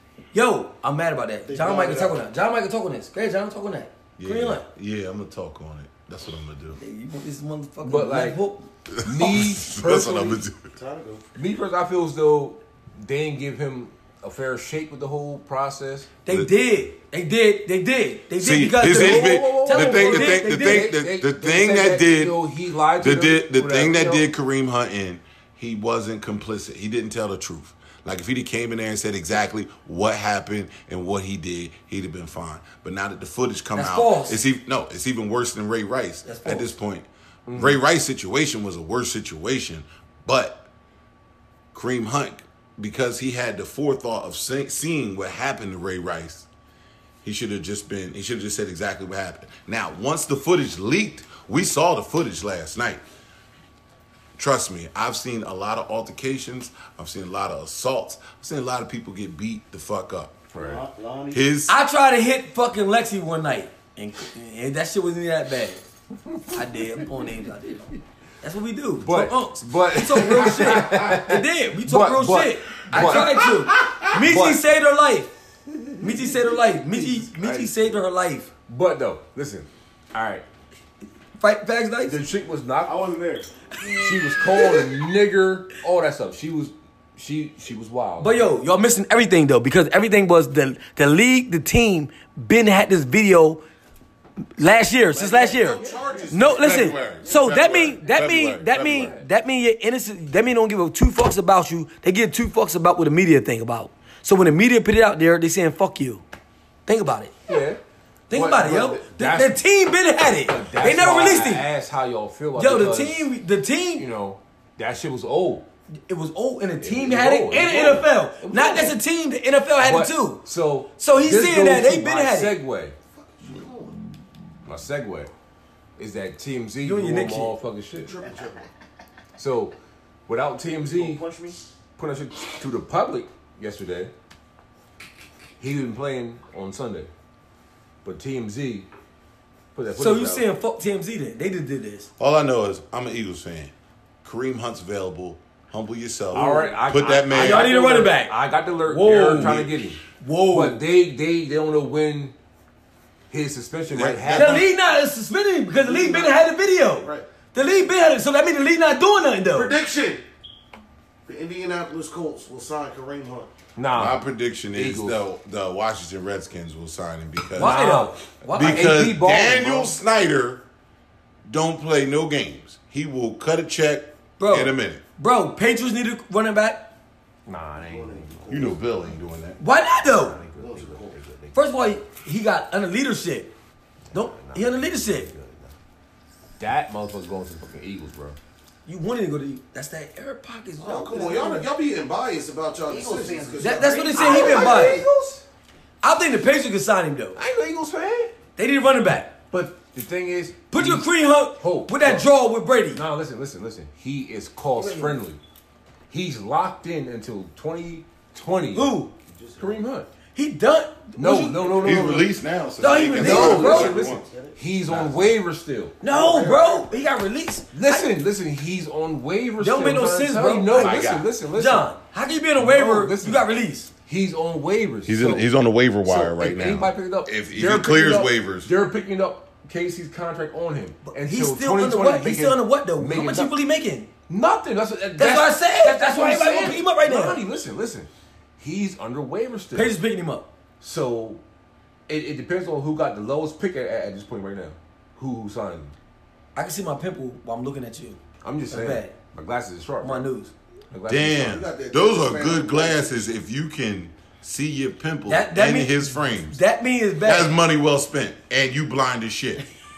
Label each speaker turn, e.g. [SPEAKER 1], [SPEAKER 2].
[SPEAKER 1] Yo, I'm mad about that. John
[SPEAKER 2] brought
[SPEAKER 1] Michael
[SPEAKER 2] it
[SPEAKER 1] talk
[SPEAKER 2] up.
[SPEAKER 1] on that. John Michael talk on this. Great, John talk on that. Green
[SPEAKER 3] Yeah,
[SPEAKER 1] light.
[SPEAKER 3] yeah, I'm gonna talk on it. That's what I'm gonna do.
[SPEAKER 1] You want this motherfucker?
[SPEAKER 4] But,
[SPEAKER 1] left
[SPEAKER 4] like,
[SPEAKER 1] hook?
[SPEAKER 4] Me
[SPEAKER 3] That's what I'm
[SPEAKER 4] personally,
[SPEAKER 3] gonna do.
[SPEAKER 4] me personally, I feel as though they didn't give him a fair shake with the whole process.
[SPEAKER 1] They
[SPEAKER 3] the-
[SPEAKER 1] did. They did. They did. They did
[SPEAKER 3] See,
[SPEAKER 1] because
[SPEAKER 3] this
[SPEAKER 1] the,
[SPEAKER 3] is
[SPEAKER 4] big-
[SPEAKER 1] Tell
[SPEAKER 4] the
[SPEAKER 1] them
[SPEAKER 4] thing-
[SPEAKER 1] what
[SPEAKER 4] the
[SPEAKER 1] they
[SPEAKER 3] thing-
[SPEAKER 1] did.
[SPEAKER 3] the
[SPEAKER 1] They
[SPEAKER 3] thing-
[SPEAKER 1] did.
[SPEAKER 3] the- the
[SPEAKER 4] they
[SPEAKER 3] thing
[SPEAKER 4] said
[SPEAKER 3] that did-
[SPEAKER 4] yo, he lied to
[SPEAKER 3] The,
[SPEAKER 4] them,
[SPEAKER 3] did, the
[SPEAKER 4] whatever,
[SPEAKER 3] thing that
[SPEAKER 4] yo.
[SPEAKER 3] did Kareem Hunt in, he wasn't complicit. He didn't tell the truth. Like if he'd came in there and said exactly what happened and what he did, he'd have been fine. But now that the footage come
[SPEAKER 1] That's
[SPEAKER 3] out,
[SPEAKER 1] false.
[SPEAKER 3] it's even no, it's even worse than Ray Rice
[SPEAKER 1] That's
[SPEAKER 3] at
[SPEAKER 1] false. Mm-hmm.
[SPEAKER 3] this point. Ray Rice situation was a worse situation, but Kareem Hunt because he had the forethought of se- seeing what happened to Ray Rice, he should have just been. He should have just said exactly what happened. Now, once the footage leaked, we saw the footage last night. Trust me, I've seen a lot of altercations. I've seen a lot of assaults. I've seen a lot of people get beat the fuck up.
[SPEAKER 1] Mm-hmm.
[SPEAKER 4] Right.
[SPEAKER 5] Lonnie,
[SPEAKER 3] His
[SPEAKER 1] I tried to hit fucking Lexi one night, and, and that shit wasn't that bad. I did. I'm pulling names out there. That's what we do.
[SPEAKER 4] But-
[SPEAKER 1] talk unks.
[SPEAKER 4] but-
[SPEAKER 1] we talk real shit. It did. We talk
[SPEAKER 4] But-
[SPEAKER 1] real
[SPEAKER 4] but-
[SPEAKER 1] shit.
[SPEAKER 4] but-
[SPEAKER 1] I tried to. Michi
[SPEAKER 4] but-
[SPEAKER 1] saved her life. Michi saved her life. Michi, Michi
[SPEAKER 4] Christ.
[SPEAKER 1] saved her life.
[SPEAKER 4] But though, listen. All right.
[SPEAKER 1] Fight bags nice.
[SPEAKER 4] The chick was
[SPEAKER 5] I
[SPEAKER 4] not.
[SPEAKER 5] wasn't there.
[SPEAKER 4] She was called a nigger. All that stuff. She was. She she was wild.
[SPEAKER 1] But yo, y'all missing everything though, because everything was the the league, the team, Ben had this video last year, since last year. No, listen.
[SPEAKER 3] February.
[SPEAKER 1] So that
[SPEAKER 3] February.
[SPEAKER 1] mean that
[SPEAKER 3] February.
[SPEAKER 1] mean that mean
[SPEAKER 3] February.
[SPEAKER 1] that mean you're innocent. That mean they don't give a two fucks about you. They give two fucks about what the media think about. So when the media put it out there, they saying fuck you. Think about it.
[SPEAKER 4] yeah.
[SPEAKER 1] Think
[SPEAKER 4] But-
[SPEAKER 1] about it,
[SPEAKER 4] but
[SPEAKER 1] yo.
[SPEAKER 4] that's-
[SPEAKER 1] The, the team Ben had it.
[SPEAKER 4] but that's
[SPEAKER 1] They never
[SPEAKER 4] why
[SPEAKER 1] released
[SPEAKER 4] I
[SPEAKER 1] it.
[SPEAKER 4] Asked how y'all feel about
[SPEAKER 1] Yo, the
[SPEAKER 4] because,
[SPEAKER 1] team, the team,
[SPEAKER 4] You know that shit was old.
[SPEAKER 1] it was old, and the team
[SPEAKER 4] was
[SPEAKER 1] had it,
[SPEAKER 4] old.
[SPEAKER 1] and
[SPEAKER 4] It was
[SPEAKER 1] the
[SPEAKER 4] old. It
[SPEAKER 1] NFL.
[SPEAKER 4] was
[SPEAKER 1] Not
[SPEAKER 4] old.
[SPEAKER 1] just a team, the NFL had
[SPEAKER 4] But-
[SPEAKER 1] it too.
[SPEAKER 4] So
[SPEAKER 1] So he's
[SPEAKER 4] this
[SPEAKER 1] saying that
[SPEAKER 4] goes
[SPEAKER 1] they
[SPEAKER 4] to
[SPEAKER 1] been
[SPEAKER 4] my
[SPEAKER 1] had it.
[SPEAKER 4] segue. My segue is that TMZ
[SPEAKER 1] You and your
[SPEAKER 4] doing
[SPEAKER 1] Nick
[SPEAKER 4] all fucking shit. So without TMZ
[SPEAKER 5] Punch me.
[SPEAKER 4] putting that shit to the public yesterday, he been playing on Sunday, but TMZ put that.
[SPEAKER 1] So
[SPEAKER 4] footage
[SPEAKER 1] you
[SPEAKER 4] out.
[SPEAKER 1] saying fuck TMZ then? They did did this.
[SPEAKER 3] All I know is I'm an Eagles fan. Kareem Hunt's available. Humble yourself.
[SPEAKER 4] All right, I,
[SPEAKER 3] put
[SPEAKER 4] I-
[SPEAKER 3] that
[SPEAKER 4] I-
[SPEAKER 3] man.
[SPEAKER 1] Y'all need a running back.
[SPEAKER 4] I got the alert.
[SPEAKER 1] Whoa.
[SPEAKER 4] They're trying to get him.
[SPEAKER 1] Whoa.
[SPEAKER 4] But they they they don't know when his suspension
[SPEAKER 3] That-
[SPEAKER 4] might
[SPEAKER 3] that-
[SPEAKER 4] happen.
[SPEAKER 1] The league not suspended him because the league been had the video.
[SPEAKER 2] Right.
[SPEAKER 1] The league been had it, so that means the league not doing nothing though.
[SPEAKER 2] Prediction: The Indianapolis Colts will sign Kareem Hunt.
[SPEAKER 3] my
[SPEAKER 4] Nah,
[SPEAKER 3] prediction is
[SPEAKER 4] Eagles.
[SPEAKER 3] the the Washington Redskins will sign him because
[SPEAKER 1] Why
[SPEAKER 4] Nah.
[SPEAKER 1] though? Why?
[SPEAKER 3] because
[SPEAKER 4] AP balling,
[SPEAKER 3] Daniel
[SPEAKER 4] bro.
[SPEAKER 3] Snyder don't play no games. He will cut a check
[SPEAKER 1] Bro.
[SPEAKER 3] in a minute.
[SPEAKER 1] Bro, Patriots need a running back.
[SPEAKER 4] nah, it ain't.
[SPEAKER 3] You know Bill ain't doing that.
[SPEAKER 1] Why not though? First of all, he, he got under leadership. Don't he under leadership?
[SPEAKER 4] That motherfucker's going to the fucking Eagles, bro.
[SPEAKER 1] You wanted to go to that's that air pockets.
[SPEAKER 2] Oh, come on, y'all, y'all be biased about y'all
[SPEAKER 6] Eagles
[SPEAKER 2] decisions.
[SPEAKER 6] fans.
[SPEAKER 2] 'cause
[SPEAKER 1] That-
[SPEAKER 2] y'all-
[SPEAKER 1] that's what they said he been buying. I think the Patriots could sign him though.
[SPEAKER 4] I ain't no Eagles fan.
[SPEAKER 1] They need a running back.
[SPEAKER 4] But the thing is,
[SPEAKER 1] Put your
[SPEAKER 4] he-
[SPEAKER 1] cream hook
[SPEAKER 4] Hold,
[SPEAKER 1] with that
[SPEAKER 4] hold.
[SPEAKER 1] draw with Brady.
[SPEAKER 4] No, listen, listen, listen. He is cost friendly. He's locked in until 2020.
[SPEAKER 1] Who?
[SPEAKER 4] Kareem Hunt.
[SPEAKER 1] He done.
[SPEAKER 4] No,
[SPEAKER 1] was you-
[SPEAKER 4] no, no, no.
[SPEAKER 3] He's
[SPEAKER 4] no, no.
[SPEAKER 3] released now. So
[SPEAKER 1] No, he
[SPEAKER 3] can
[SPEAKER 1] released,
[SPEAKER 3] sign
[SPEAKER 4] No,
[SPEAKER 3] him
[SPEAKER 4] bro.
[SPEAKER 3] whenever he
[SPEAKER 4] Listen,
[SPEAKER 3] wants.
[SPEAKER 4] he's on waiver still.
[SPEAKER 1] No, bro, he got released.
[SPEAKER 4] Listen, listen, he's on waiver still.
[SPEAKER 1] Don't make no
[SPEAKER 4] I'm trying to
[SPEAKER 1] sense,
[SPEAKER 4] tell
[SPEAKER 1] bro.
[SPEAKER 4] you. No,
[SPEAKER 1] My
[SPEAKER 4] listen,
[SPEAKER 3] God.
[SPEAKER 4] listen, listen.
[SPEAKER 1] John, how can you be on a waiver?
[SPEAKER 4] listen.
[SPEAKER 1] you got released.
[SPEAKER 4] He's on waivers.
[SPEAKER 3] He's in, he's on the waiver wire
[SPEAKER 4] so
[SPEAKER 3] right
[SPEAKER 4] if
[SPEAKER 3] now.
[SPEAKER 4] Anybody pick it up?
[SPEAKER 3] If, if
[SPEAKER 4] they're
[SPEAKER 3] he
[SPEAKER 4] picking
[SPEAKER 3] clears
[SPEAKER 4] up-
[SPEAKER 3] waivers,
[SPEAKER 4] They're picking up Casey's contract on him. And
[SPEAKER 1] He's still under what? He's still under what though? How much he really making?
[SPEAKER 4] Nothing. That's, what- that-
[SPEAKER 1] That's what I said.
[SPEAKER 4] that- that's
[SPEAKER 1] That's
[SPEAKER 4] what
[SPEAKER 1] why
[SPEAKER 4] I'm
[SPEAKER 1] everybody
[SPEAKER 4] saying.
[SPEAKER 1] gonna beat him up right now.
[SPEAKER 4] Ronnie, listen, listen. He's under waiver still.
[SPEAKER 1] Patriots picking him up.
[SPEAKER 4] So it, it depends on who got the lowest pick at, at this point right now. Who, who signed him?
[SPEAKER 1] I can see my pimple while I'm looking at you.
[SPEAKER 4] I'm just
[SPEAKER 1] That's
[SPEAKER 4] saying.
[SPEAKER 1] bad.
[SPEAKER 4] My glasses are sharp.
[SPEAKER 1] My
[SPEAKER 4] bro.
[SPEAKER 1] news.
[SPEAKER 4] My glasses are sharp.
[SPEAKER 3] damn,
[SPEAKER 2] got that
[SPEAKER 3] those
[SPEAKER 2] good
[SPEAKER 3] are
[SPEAKER 2] frame.
[SPEAKER 3] good glasses. If you can see your pimples
[SPEAKER 1] That- that
[SPEAKER 3] in
[SPEAKER 1] mean-
[SPEAKER 3] his frames,
[SPEAKER 1] That means it's bad.
[SPEAKER 3] that's money well spent. And you blind as shit.